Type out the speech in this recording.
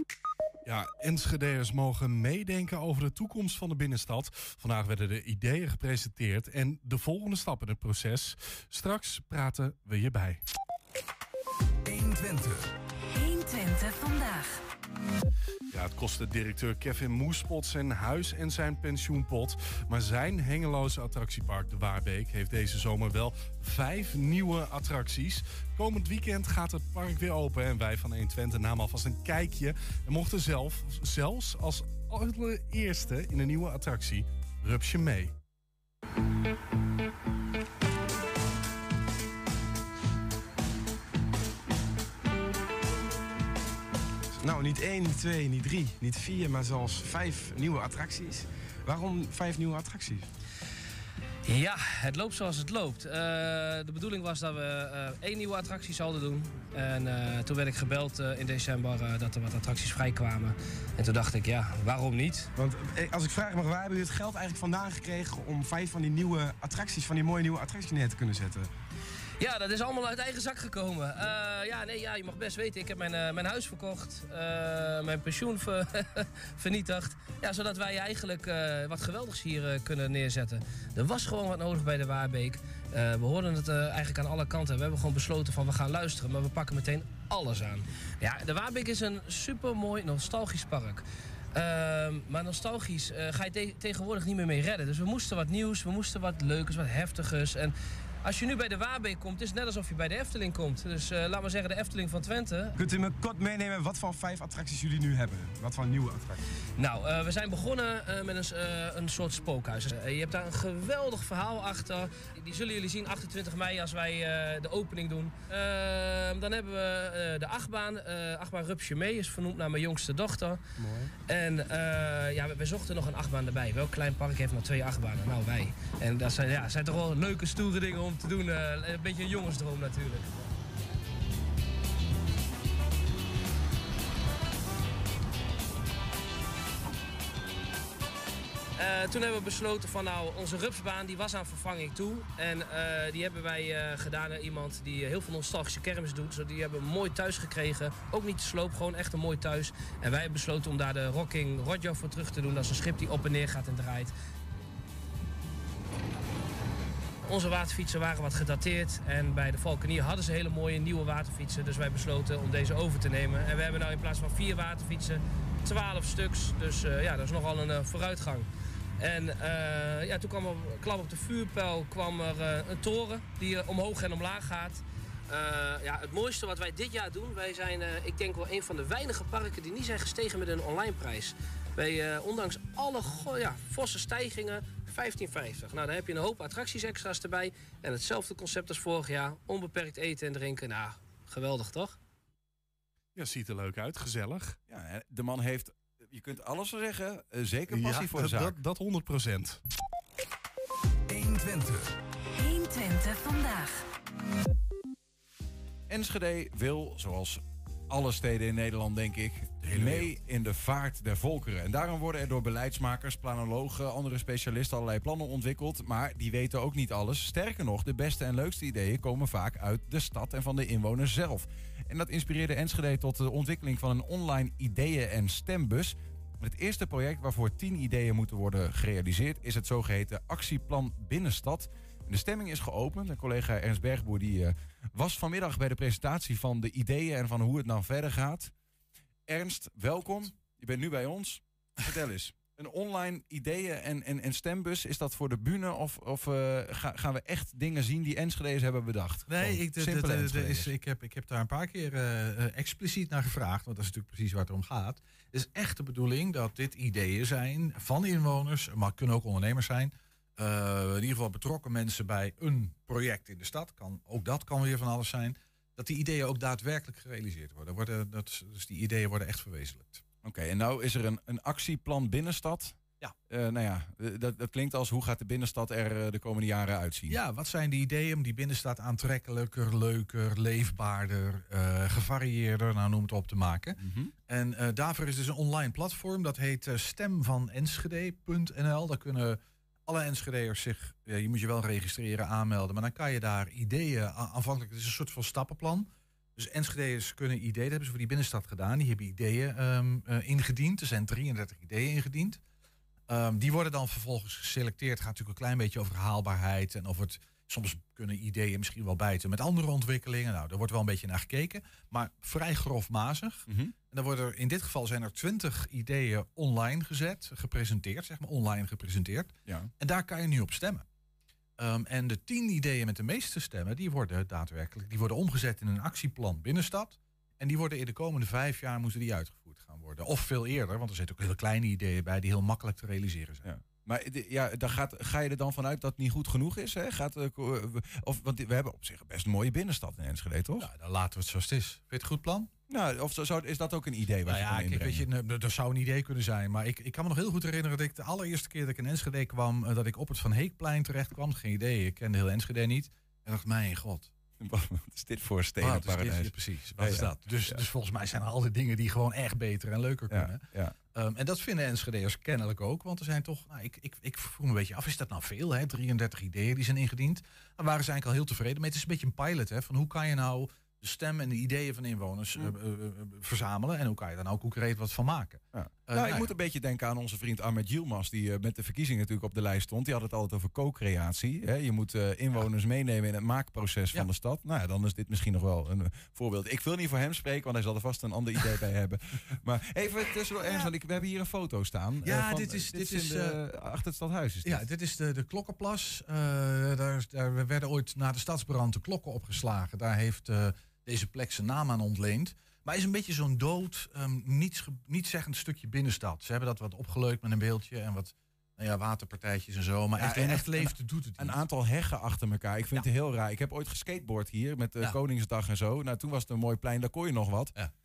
Ja, Enschede'ers mogen meedenken over de toekomst van de binnenstad. Vandaag werden de ideeën gepresenteerd en de volgende stap in het proces. Straks praten we je bij. 120. 120 vandaag. Ja, het kostte directeur Kevin Moespot zijn huis en zijn pensioenpot. Maar zijn hengeloze attractiepark De Waarbeek heeft deze zomer wel vijf nieuwe attracties. Komend weekend gaat het park weer open en wij van 120 namen alvast een kijkje. En mochten zelf, zelfs als allereerste in een nieuwe attractie Rupsje mee. Nou, niet één, niet twee, niet drie, niet vier, maar zelfs vijf nieuwe attracties. Waarom vijf nieuwe attracties? Ja, het loopt zoals het loopt. Eh, de bedoeling was dat we eh, één nieuwe attractie zouden doen. En eh, toen werd ik gebeld in december dat er wat attracties vrijkwamen. En toen dacht ik, ja, waarom niet? Want als ik vraag mag, waar hebben jullie het geld eigenlijk vandaan gekregen... om vijf van die nieuwe attracties, van die mooie nieuwe attracties neer te kunnen zetten? Ja, dat is allemaal uit eigen zak gekomen. Uh, ja, nee, ja, je mag best weten, ik heb mijn, uh, mijn huis verkocht. Uh, mijn pensioen ver, vernietigd. Ja, zodat wij eigenlijk wat geweldigs hier kunnen neerzetten. Er was gewoon wat nodig bij de Waarbeek. we hoorden het eigenlijk aan alle kanten. We hebben gewoon besloten van we gaan luisteren, maar we pakken meteen alles aan. Ja, de Waarbeek is een supermooi nostalgisch park. Ehm, maar nostalgisch ga je te tegenwoordig niet meer mee redden. Dus we moesten wat nieuws, we moesten wat leukers, wat heftigers. En als je nu bij de Waarbeek komt, is het net alsof je bij de Efteling komt. Dus uh, laat maar zeggen de Efteling van Twente. Kunt u me kort meenemen wat voor vijf attracties jullie nu hebben? Wat voor nieuwe attracties? Nou, uh, we zijn begonnen uh, met een, een soort spookhuis. je hebt daar een geweldig verhaal achter. Die zullen jullie zien 28 mei als wij de opening doen. Ehm, dan hebben we de achtbaan. achtbaan Rupsje mee is vernoemd naar mijn jongste dochter. Mooi. En ja, we, we, zochten nog een achtbaan erbij. Welk klein park heeft nog twee achtbanen? Nou, wij. En dat zijn, ja, zijn toch wel leuke, stoere dingen om te doen. Uh, een beetje een jongensdroom natuurlijk. Uh, toen hebben we besloten van nou, onze rupsbaan die was aan vervanging toe. En uh, die hebben wij gedaan naar iemand die heel veel nostalgische kermis doet. Zo, die hebben mooi thuis gekregen. Ook niet te sloop, gewoon echt een mooi thuis. En wij hebben besloten om daar de Rocking Roger voor terug te doen. Dat is een schip die op en neer gaat en draait. Onze waterfietsen waren wat gedateerd. En bij de Valkenier hadden ze hele mooie nieuwe waterfietsen. Dus wij besloten om deze over te nemen. En we hebben nu in plaats van vier waterfietsen, twaalf stuks. Dus uh, ja, dat is nogal een uh, vooruitgang. En uh, ja, toen kwam er klap op de vuurpijl kwam er een toren die omhoog en omlaag gaat. ja, het mooiste wat wij dit jaar doen, wij zijn ik denk wel een van de weinige parken die niet zijn gestegen met een online prijs. Wij, ondanks alle ja, forse stijgingen, 15,50. Nou, dan heb je een hoop attracties extra's erbij. En hetzelfde concept als vorig jaar. Onbeperkt eten en drinken. Nou, geweldig toch? Ja, ziet er leuk uit. Gezellig. Ja, de man heeft, je kunt alles zeggen, zeker passie voor de zaak. Dat, dat 100 procent. 120. 120 vandaag. Enschede wil, zoals alle steden in Nederland, denk ik, mee in de vaart der volkeren. En daarom worden er door beleidsmakers, planologen, andere specialisten allerlei plannen ontwikkeld. Maar die weten ook niet alles. Sterker nog, de beste en leukste ideeën komen vaak uit de stad en van de inwoners zelf. En dat inspireerde Enschede tot de ontwikkeling van een online ideeën- en stembus. Het eerste project waarvoor tien ideeën moeten worden gerealiseerd is het zogeheten Actieplan Binnenstad. De stemming is geopend. En collega Ernst Bergboer die, uh, was vanmiddag bij de presentatie van de ideeën en van hoe het nou verder gaat. Ernst, welkom. Je bent nu bij ons. Vertel eens. Een online ideeën en, en, en stembus, is dat voor de bühne of, of uh, ga, gaan we echt dingen zien die Enschede's hebben bedacht? Nee, ik, de, de, de, is, ik, heb, ik heb daar een paar keer uh, expliciet naar gevraagd, want dat is natuurlijk precies waar het om gaat. Het is echt de bedoeling dat dit ideeën zijn van inwoners, maar kunnen ook ondernemers zijn, uh, in ieder geval betrokken mensen bij een project in de stad. Kan, ook dat kan weer van alles zijn. Dat die ideeën ook daadwerkelijk gerealiseerd worden. worden dat, dus die ideeën worden echt verwezenlijkt. Oké, en nou is er een, een actieplan binnenstad. Ja. Uh, nou ja, dat, dat klinkt als hoe gaat de binnenstad er de komende jaren uitzien? Ja, wat zijn de ideeën om die binnenstad aantrekkelijker, leuker, leefbaarder, uh, gevarieerder, nou noem het op te maken. Mm -hmm. En uh, daarvoor is dus een online platform, dat heet stemvanenschede.nl. Daar kunnen alle Enschede'ers zich, ja, je moet je wel registreren, aanmelden. Maar dan kan je daar ideeën, aanvankelijk, het is een soort van stappenplan. Dus Enschede'ers kunnen ideeën, dat hebben ze voor die binnenstad gedaan. Die hebben ideeën um, uh, ingediend. Er zijn 33 ideeën ingediend. Um, die worden dan vervolgens geselecteerd. Het gaat natuurlijk een klein beetje over haalbaarheid en of het soms kunnen ideeën misschien wel bijten met andere ontwikkelingen. Nou, daar wordt wel een beetje naar gekeken, maar vrij grofmazig. Mm -hmm. En dan worden er, in dit geval zijn er twintig ideeën online gezet, gepresenteerd, zeg maar online gepresenteerd. Ja. En daar kan je nu op stemmen. Um, en de tien ideeën met de meeste stemmen, die worden daadwerkelijk, die worden omgezet in een actieplan binnenstad. En die worden in de komende vijf jaar moeten die uitgevoerd gaan worden. Of veel eerder, want er zitten ook hele kleine ideeën bij die heel makkelijk te realiseren zijn. Ja. Maar ja, dan gaat, ga je er dan vanuit dat het niet goed genoeg is? Hè? Gaat, uh, of, want we hebben op zich een best een mooie binnenstad in Enschede, toch? Ja, dan laten we het zoals het is. Vind je het goed plan? Nou, of zou- is dat ook een idee wat Nou ja, kijk, weet je, nou, dat zou een idee kunnen zijn. Maar ik, ik kan me nog heel goed herinneren dat ik de allereerste keer dat ik in Enschede kwam, eh, dat ik op het Van Heekplein terecht kwam. Geen idee, ik kende heel Enschede niet. En dacht, mijn god. Wat is dit voor Wat is? Ja, precies, wat Ja, is dat? Dus, Ja. dus volgens mij zijn er altijd dingen die gewoon echt beter en leuker kunnen. ja. Ehm, en dat vinden Enschede'ers kennelijk ook. Want er zijn toch, nou, ik, ik, ik vroeg me een beetje af, is dat nou veel? Hè? 33 ideeën die zijn ingediend. Daar waren ze eigenlijk al heel tevreden mee. Het is een beetje een pilot, hè, van hoe kan je nou de stem en de ideeën van inwoners Mm. eh, eh, eh, verzamelen. En hoe kan je daar nou concreet wat van maken? Ja. Eh, nou, nou ik ja. moet een beetje denken aan onze vriend Ahmed Yilmaz, die eh, met de verkiezingen natuurlijk op de lijst stond. Die had het altijd over co-creatie. hè. Je moet eh, inwoners meenemen in het maakproces van de stad. Nou ja, dan is dit misschien nog wel een voorbeeld. Ik wil niet voor hem spreken, want hij zal er vast een ander idee bij hebben. Maar even tussendoor, Ernst, we hebben hier een foto staan. Ja, van- dit is- dit is, de- achter het stadhuis. Is dit. Ja, dit is de, de Klokkenplas. Daar, daar werden ooit na de stadsbrand de klokken opgeslagen. Daar heeft deze plek zijn naam aan ontleend. Maar is een beetje zo'n dood, ehm niets, ge- nietszeggend stukje binnenstad. Ze hebben dat wat opgeleukt met een beeldje en wat nou ja, waterpartijtjes en zo. Maar Ja, echt, en en echt doet het Een niet. aantal heggen achter elkaar. Ik vind het heel raar. Ik heb ooit geskateboard hier met Ja. Koningsdag en zo. Nou, toen was het een mooi plein, daar kon je nog wat.